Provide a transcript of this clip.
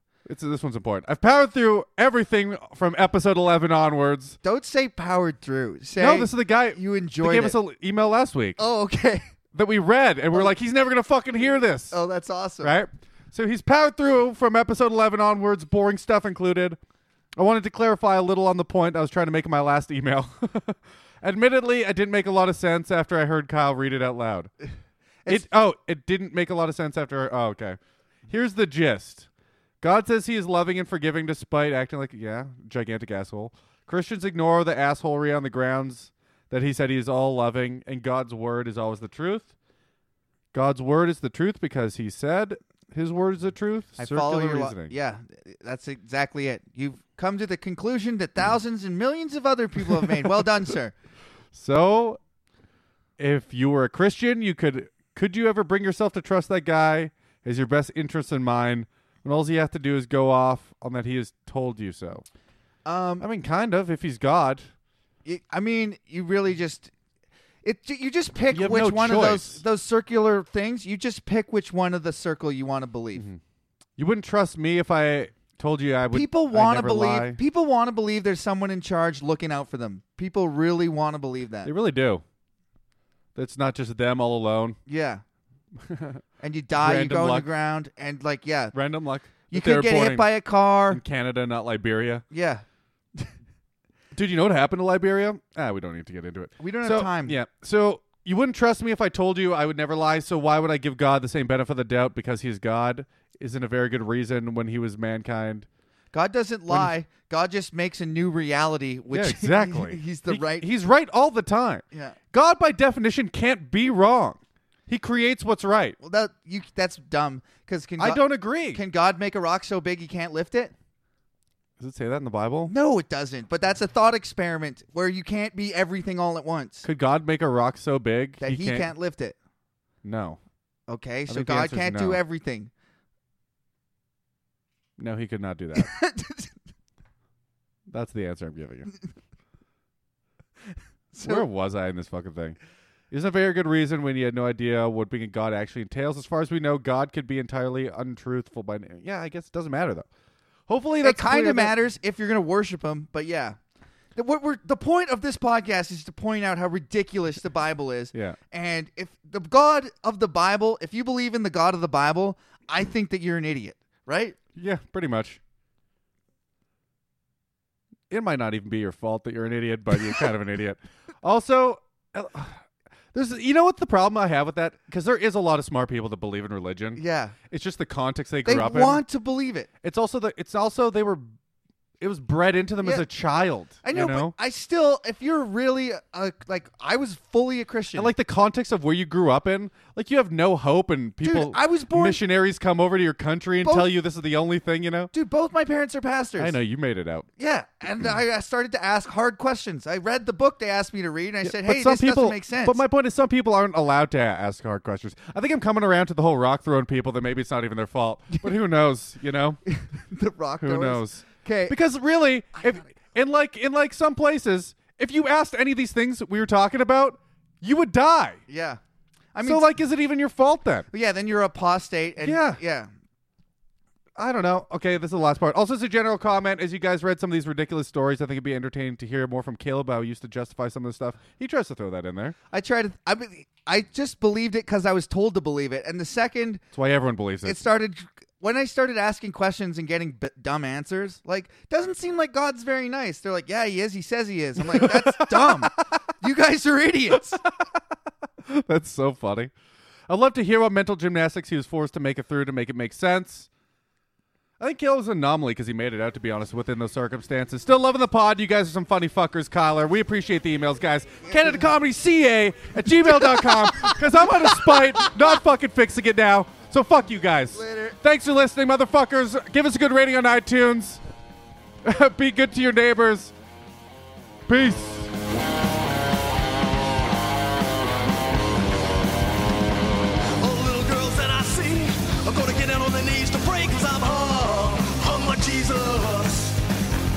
it's this one's important. I've powered through everything from episode 11 onwards. Don't say powered through. Say no, this is the guy you that enjoyed gave it. us an email last week oh, okay. that we read, and we're like, he's never gonna fucking hear this, Oh, that's awesome. right? So he's powered through from episode 11 onwards, boring stuff included. I wanted to clarify a little on the point I was trying to make in my last email. Admittedly, I didn't make a lot of sense after I heard Kyle read it out loud. It's- It oh, it didn't make a lot of sense after. Oh, okay. Here's the gist. God says he is loving and forgiving despite acting like yeah, gigantic asshole. Christians ignore the assholery on the grounds that he said he is all loving and God's word is always the truth. God's word is the truth because he said his word is the truth. I Circular follow your lo- reasoning. yeah, that's exactly it. You've come to the conclusion that thousands and millions of other people have made. Well done, sir. So, if you were a Christian, you could could you ever bring yourself to trust that guy as your best interests in mind when all you have to do is go off on that he has told you so? Um, I mean, kind of. If he's God, y- I mean, you really just it. You just pick You have which no one of choice. those those circular things. You just pick which one of the circle you want to believe. you wouldn't trust me if I told you I Mm-hmm. would. People I'd want to never believe. lie. People want to believe there's someone in charge looking out for them. People really want to believe that. They really do. That's not just them all alone. yeah. and you die, you Random go on luck. the ground, and like yeah, Random luck. you They could were get born hit in- by a car. in Canada, not Liberia. Yeah, Dude, you know what happened to Liberia? Ah, we don't need to get into it. we don't So- have time. Yeah. So you wouldn't trust me if I told you I would never lie. So why would I give God the same benefit of the doubt because he's God? Isn't a very good reason when he was mankind. God doesn't lie. God just makes a new reality, which yeah, exactly. he's the He- right. He's right all the time. yeah. God, by definition, can't be wrong. He creates what's right. Well, that you that's dumb because can I God- don't agree. can God make a rock so big he can't lift it? Does it say that in the Bible? No, it doesn't. But that's a thought experiment where you can't be everything all at once Could God make a rock so big that he, can't, lift it. No, Okay, so think the God answer is can't no. do everything. no, he could not do that. That's the answer I'm giving you. So- Where was I in this fucking thing? Isn't a very good reason when you had no idea what being a god actually entails. As far as we know, God could be entirely untruthful by name. Yeah, I guess it doesn't matter though. Hopefully, it that's kind clear of that- matters if you're going to worship him, but yeah. The, what we're, the point of this podcast is to point out how ridiculous the Bible is. Yeah. And if the God of the Bible, if you believe in the God of the Bible, I think that you're an idiot, right? Yeah, pretty much. It might not even be your fault that you're an idiot, but you're kind of an idiot. Also, uh, there's you know what the problem I have with that because there is a lot of smart people that believe in religion. Yeah. It's just the context they grew They up in. want to believe it. It's also the. It's also they were. It was bred into them as Yeah. a child. I You know, know? but I still, if you're really a, like, I was fully a Christian. and like the context of where you grew up in, like you have no hope, and people. I was born- Missionaries come over to your country and Both- tell you this is the only thing. You know. dude, both my parents are pastors. I know you made it out. Yeah, and I I started to ask hard questions. I read the book they asked me to read, and I said, but "Hey, some this people, doesn't make sense." But my point is, some people aren't allowed to ask hard questions. I think I'm coming around to the whole rock throwing people that maybe it's not even their fault. But who knows? You know, the rock. who knows? Okay, Because really, if in like in like some places, if you asked any of these things we were talking about, you would die. yeah, I mean, so like, is it even your fault then? yeah, then you're apostate, and Yeah. yeah, I don't know. Okay, this is the last part. Also, as a general comment, as you guys read some of these ridiculous stories, I think it'd be entertaining to hear more from Caleb how he used to justify some of this stuff. He tries to throw that in there. I tried to. I mean, I just believed it because I was told to believe it, and the second That's why everyone believes it. it started when I started asking questions and getting b- dumb answers, like doesn't seem like God's very nice. They're like, yeah, he is. He says he is. I'm like, that's dumb. You guys are idiots. That's so funny. I'd love to hear what mental gymnastics he was forced to make it through to make it make sense. I think Kale was an anomaly because he made it out, to be honest, within those circumstances. Still loving the pod. You guys are some funny fuckers, Kyler. We appreciate the emails, guys. CanadaComedyCA at gmail.com because I'm out of spite, not fucking fixing it now. So fuck you guys. Later. Thanks for listening, motherfuckers. Give us a good rating on iTunes. Be good to your neighbors. Peace. Oh, little girls that I see are gonna get down on their knees to pray i I'm hung, hung like Jesus.